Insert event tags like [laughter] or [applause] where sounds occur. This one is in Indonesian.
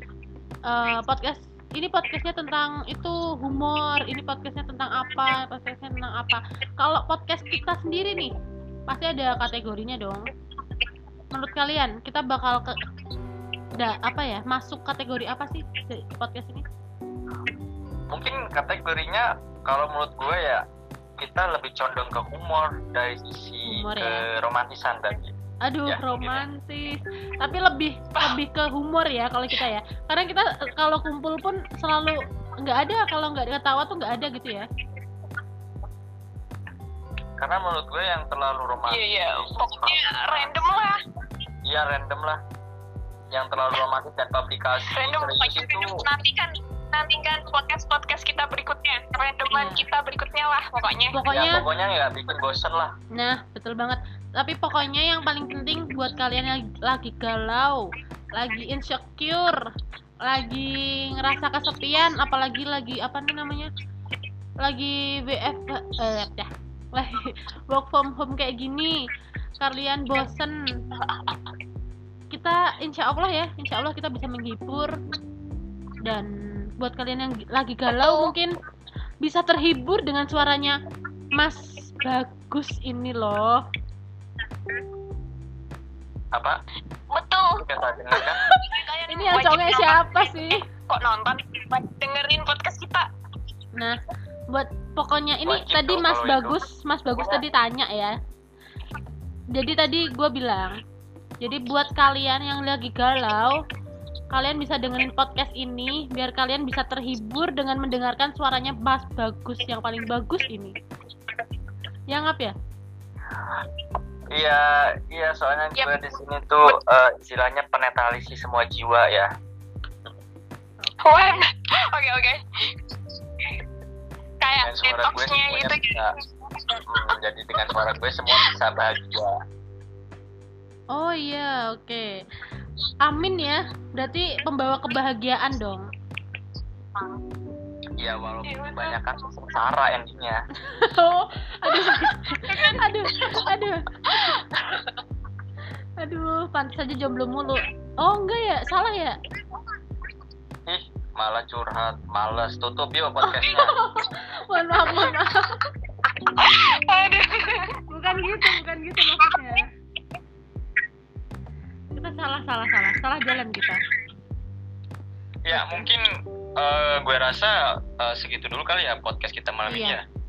Eh, podcast ini podcastnya tentang itu humor ini podcastnya tentang apa podcastnya tentang apa kalau podcast kita sendiri nih pasti ada kategorinya dong menurut kalian kita bakal ke da, apa ya masuk kategori apa sih di podcast ini mungkin kategorinya kalau menurut gue ya kita lebih condong ke humor dari sisi Humor ke ya. romantisan tadi Aduh, Ya, romantis. Tapi lebih lebih ke humor ya kalau kita ya. Karena kita eh, kalau kumpul pun selalu nggak ada kalau nggak ada ketawa tuh nggak ada gitu ya. karena menurut gue yang terlalu romantis iya iya pokoknya random lah iya random lah yang terlalu romantis dan publikasi random gitu. serius pokoknya random nantikan nantikan podcast podcast kita berikutnya randoman Iya. kita berikutnya lah pokoknya ya, Pokoknya pokoknya nggak bikin bosen lah nah, betul banget. Tapi pokoknya yang paling penting buat kalian yang lagi galau, lagi insecure, lagi ngerasa kesepian, apalagi lagi apa nih namanya? Lagi WF eh dah. Lagi [laughs] work from home kayak gini. Kalian bosen, kita insya Allah ya insya Allah kita bisa menghibur dan buat kalian yang lagi galau mungkin bisa terhibur dengan suaranya Mas bagus ini loh apa betul kita dengar kan Kalian ini yang wajib congek nonton. siapa sih kok nonton wajib dengerin podcast kita nah buat pokoknya ini Wajib tadi dong Mas kalau bagus Mas bagus Pokoknya- tadi tanya ya jadi tadi gue bilang Jadi buat kalian yang lagi galau, kalian bisa dengerin podcast ini biar kalian bisa terhibur dengan mendengarkan suaranya Mas Bagus yang paling bagus ini. Ya ngap ya? Iya, iya soalnya Yap. gue di sini tuh eh, istilahnya penetralisi semua jiwa ya. Wan. [laughs] Oke oke. Iya, Kayak Dengan suara gue detoxnya semuanya kan. gitu. bisa. Hmm, jadi dengan suara gue semua bisa bahagia. Oh iya, oke. Amin ya. Berarti pembawa kebahagiaan dong. Iya walaupun kebanyakan sengsara endingnya. Oh, aduh, aduh, aduh, aduh, pantas aja jomblo mulu. Oh enggak ya, salah ya. Ih malah curhat, males tutup yuk podcastnya. [laughs] Mohon maaf, mohon maaf. Aduh. Nah, Bukan gitu, bukan gitu maksudnya. Kita salah, salah, salah, salah jalan kita. ya mungkin eh, gue rasa eh, segitu dulu kali ya podcast kita malam ini Iya. ya.